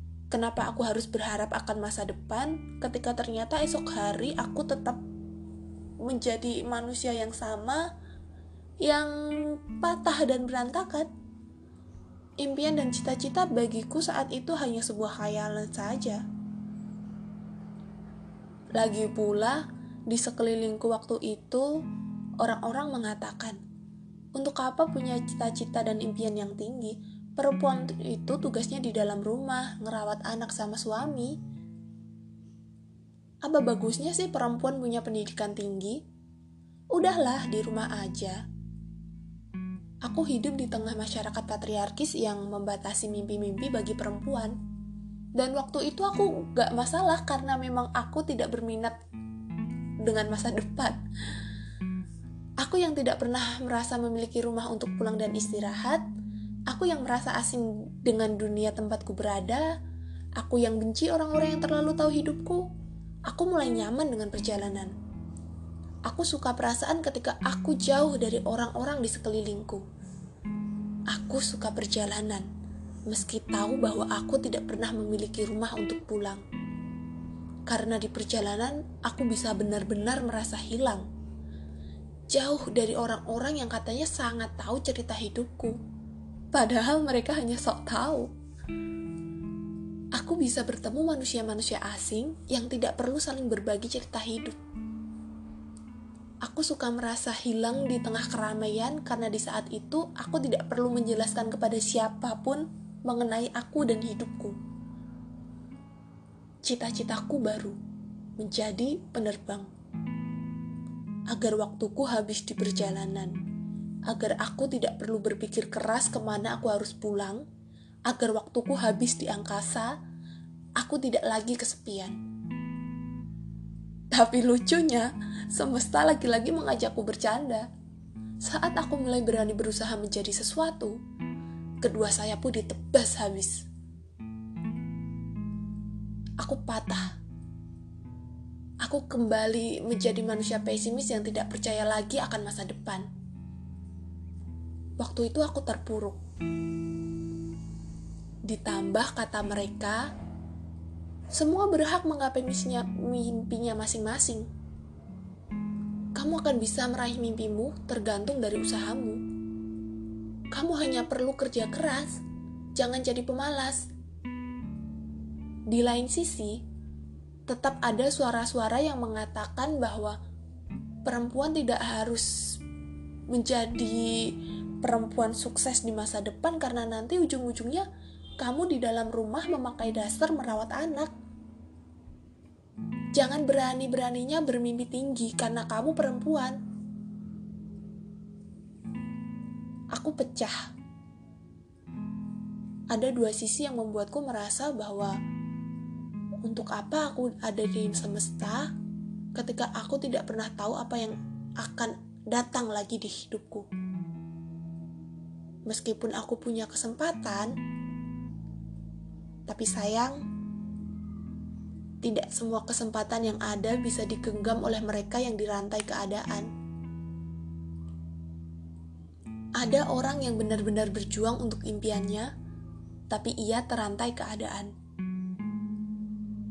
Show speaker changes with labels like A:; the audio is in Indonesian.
A: Kenapa aku harus berharap akan masa depan ketika ternyata esok hari aku tetap menjadi manusia yang sama yang patah dan berantakan? Impian dan cita-cita bagiku saat itu hanya sebuah khayalan saja. Lagi pula, di sekelilingku waktu itu, orang-orang mengatakan, untuk apa punya cita-cita dan impian yang tinggi? Perempuan itu tugasnya di dalam rumah, ngerawat anak sama suami. Apa bagusnya sih perempuan punya pendidikan tinggi? Udahlah, di rumah aja. Aku hidup di tengah masyarakat patriarkis yang membatasi mimpi-mimpi bagi perempuan. Dan waktu itu aku gak masalah karena memang aku tidak berminat dengan masa depan. Aku yang tidak pernah merasa memiliki rumah untuk pulang dan istirahat, aku yang merasa asing dengan dunia tempatku berada, aku yang benci orang-orang yang terlalu tahu hidupku, aku mulai nyaman dengan perjalanan. Aku suka perasaan ketika aku jauh dari orang-orang di sekelilingku. Aku suka perjalanan, meski tahu bahwa aku tidak pernah memiliki rumah untuk pulang. Karena di perjalanan, aku bisa benar-benar merasa hilang jauh dari orang-orang yang katanya sangat tahu cerita hidupku. Padahal mereka hanya sok tahu. Aku bisa bertemu manusia-manusia asing yang tidak perlu saling berbagi cerita hidup. Aku suka merasa hilang di tengah keramaian karena di saat itu aku tidak perlu menjelaskan kepada siapa pun mengenai aku dan hidupku. Cita-citaku baru menjadi penerbang agar waktuku habis di perjalanan, agar aku tidak perlu berpikir keras ke mana aku harus pulang, agar waktuku habis di angkasa, aku tidak lagi kesepian. Tapi lucunya, semesta lagi-lagi mengajakku bercanda. Saat aku mulai berani berusaha menjadi sesuatu, kedua sayapku ditebas habis. Aku patah aku kembali menjadi manusia pesimis yang tidak percaya lagi akan masa depan. Waktu itu aku terpuruk. ditambah kata mereka, semua berhak menggapai misinya, mimpinya masing-masing. Kamu akan bisa meraih mimpimu tergantung dari usahamu. Kamu hanya perlu kerja keras, jangan jadi pemalas. Di lain sisi, tetap ada suara-suara yang mengatakan bahwa perempuan tidak harus menjadi perempuan sukses di masa depan karena nanti ujung-ujungnya kamu di dalam rumah memakai dasar merawat anak. Jangan berani-beraninya bermimpi tinggi karena kamu perempuan. Aku pecah. Ada dua sisi yang membuatku merasa bahwa untuk apa aku ada di semesta ketika aku tidak pernah tahu apa yang akan datang lagi di hidupku. Meskipun aku punya kesempatan, tapi sayang, tidak semua kesempatan yang ada bisa digenggam oleh mereka yang dirantai keadaan. Ada orang yang benar-benar berjuang untuk impiannya, tapi ia terantai keadaan.